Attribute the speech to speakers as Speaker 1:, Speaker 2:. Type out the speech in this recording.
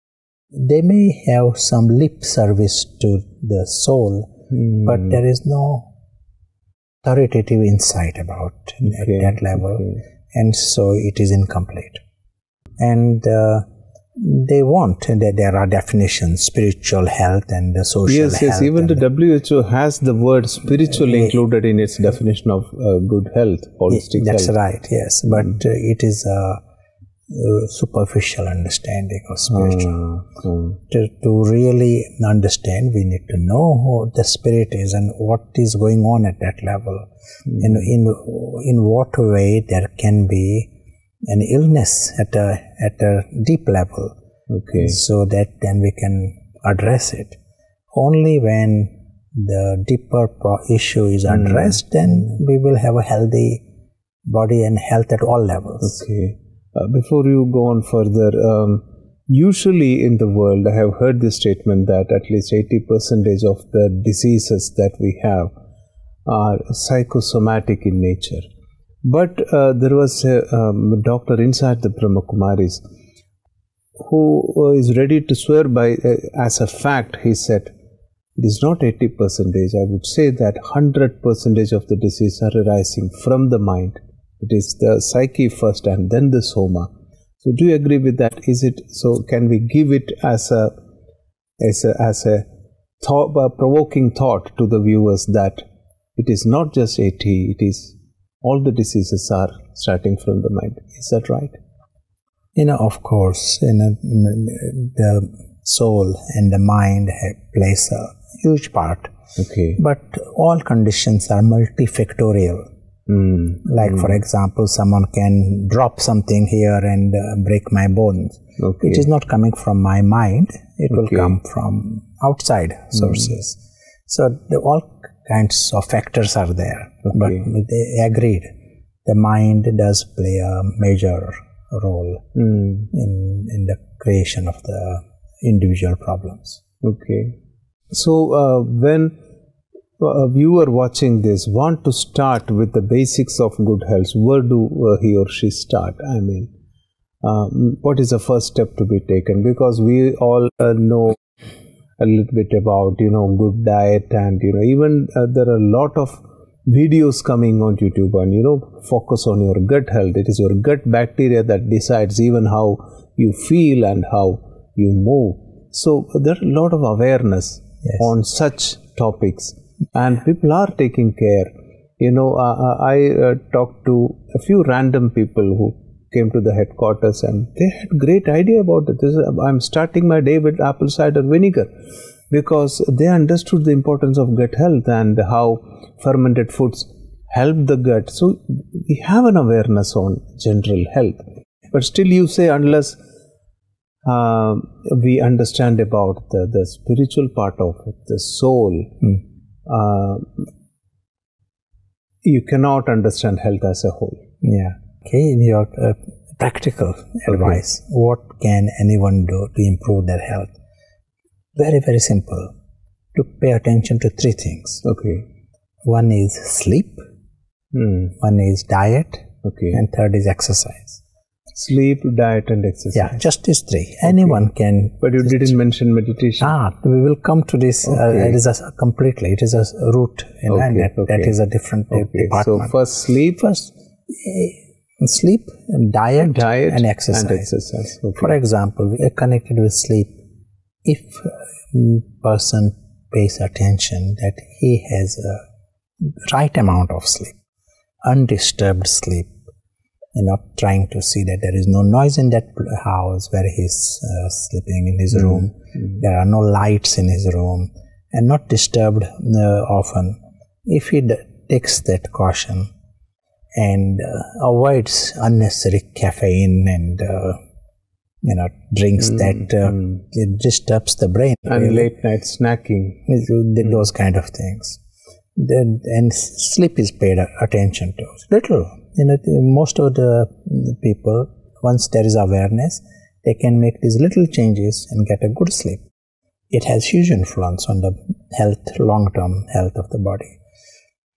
Speaker 1: They may have some lip service to the soul hmm. but there is no authoritative insight about at that level.
Speaker 2: okay.
Speaker 1: and so it is incomplete and uh, they want and there- there are definitions spiritual health and the social
Speaker 2: Yes, yes. Even the WHO has the word spiritual included in its definition of uh, good health, holistic
Speaker 1: that's
Speaker 2: health.
Speaker 1: right yes but uh, it is a, uh superficial understanding of spiritual
Speaker 2: Uh, uh,
Speaker 1: to, to really understand we need to know who the spirit is and what is going on at that level and in in what way there can be an illness at a at a deep level
Speaker 2: okay.
Speaker 1: so that then we can address it only when the deeper pro- issue is addressed then we will have a healthy body and health at all levels
Speaker 2: Okay. Uh, before you go on further, um, usually in the world, I have heard this statement that at least 80% of the diseases that we have are psychosomatic in nature. But uh, there was a um, doctor inside the Brahma Kumaris who uh, ready to swear by, uh, as a fact, he said, it is not 80 percentage. I would say that 100 percentage of the disease are arising from the mind. It is the psyche first and then the soma. So, do you agree with that? Is it so? Can we give it as a as a as a thought, a provoking thought to the viewers that it is not just 80. It is all the diseases are starting from the mind. Is that right?
Speaker 1: You know, of course, you know, the soul and the mind have, plays a huge part,
Speaker 2: Okay.
Speaker 1: but all conditions are multifactorial.
Speaker 2: Mm.
Speaker 1: Like, for example, someone can drop something here and uh, break my bones.
Speaker 2: Okay.
Speaker 1: It is not coming from my mind, it will come from outside sources. So, the, all kinds of factors are there, but they agreed. The mind does play a major role
Speaker 2: Mm.
Speaker 1: in, in the creation of the individual problems.
Speaker 2: Okay. So, uh, when a viewer watching this want to start with the basics of good health, where do uh, he or she start? I mean, um, what is the first step to be taken? Because we all uh, know a little bit about you know good diet and you know even uh, there are a lot of videos coming on YouTube and you know focus on your gut health. It is your gut bacteria that decides even how you feel and how you move. So there are a lot of awareness
Speaker 1: Yes.
Speaker 2: on such topics, and people are taking care. You know, uh, uh, I uh, talked to a few random people who came to the headquarters, and they had great idea about it. This is, I'm starting my day with apple cider vinegar because they understood the importance of gut health and how fermented foods help the gut. So we have an awareness on general health, but still, you say unless uh, we understand about the, the spiritual part of it, the soul. Uh, you cannot understand health as a whole.
Speaker 1: Yeah. Okay, in your uh, practical advice, what can anyone do to improve their health? Very, very simple. To pay attention to three things.
Speaker 2: Okay.
Speaker 1: One is sleep,
Speaker 2: Hmm.
Speaker 1: one is diet,
Speaker 2: Okay.
Speaker 1: and third is exercise.
Speaker 2: Sleep, diet, and exercise.
Speaker 1: Yeah, just these three. Anyone can.
Speaker 2: But you didn't mention meditation.
Speaker 1: Ah, we will come to this. Uh, it is a completely. It is a in
Speaker 2: Okay,
Speaker 1: and that, that
Speaker 2: okay.
Speaker 1: is a different uh,
Speaker 2: Okay. So first sleep,
Speaker 1: First, eh, sleep, diet,
Speaker 2: diet,
Speaker 1: and exercise.
Speaker 2: And exercise. Okay.
Speaker 1: For example, we are connected with sleep. If a person pays attention that he has a right amount of sleep, undisturbed sleep, you know, trying to see that there is no noise in that house where he's uh, sleeping in his room, there are no lights in his room, and not disturbed uh, often. If he d- takes that caution and uh, avoids unnecessary caffeine and uh, you know drinks that uh, it disturbs the brain
Speaker 2: and late night snacking.
Speaker 1: Th- those kind of things. Then and sleep is paid attention to. Little you know most of the the people once there is awareness they can make these little changes and get a good sleep. It has huge influence on the health long term health of the body.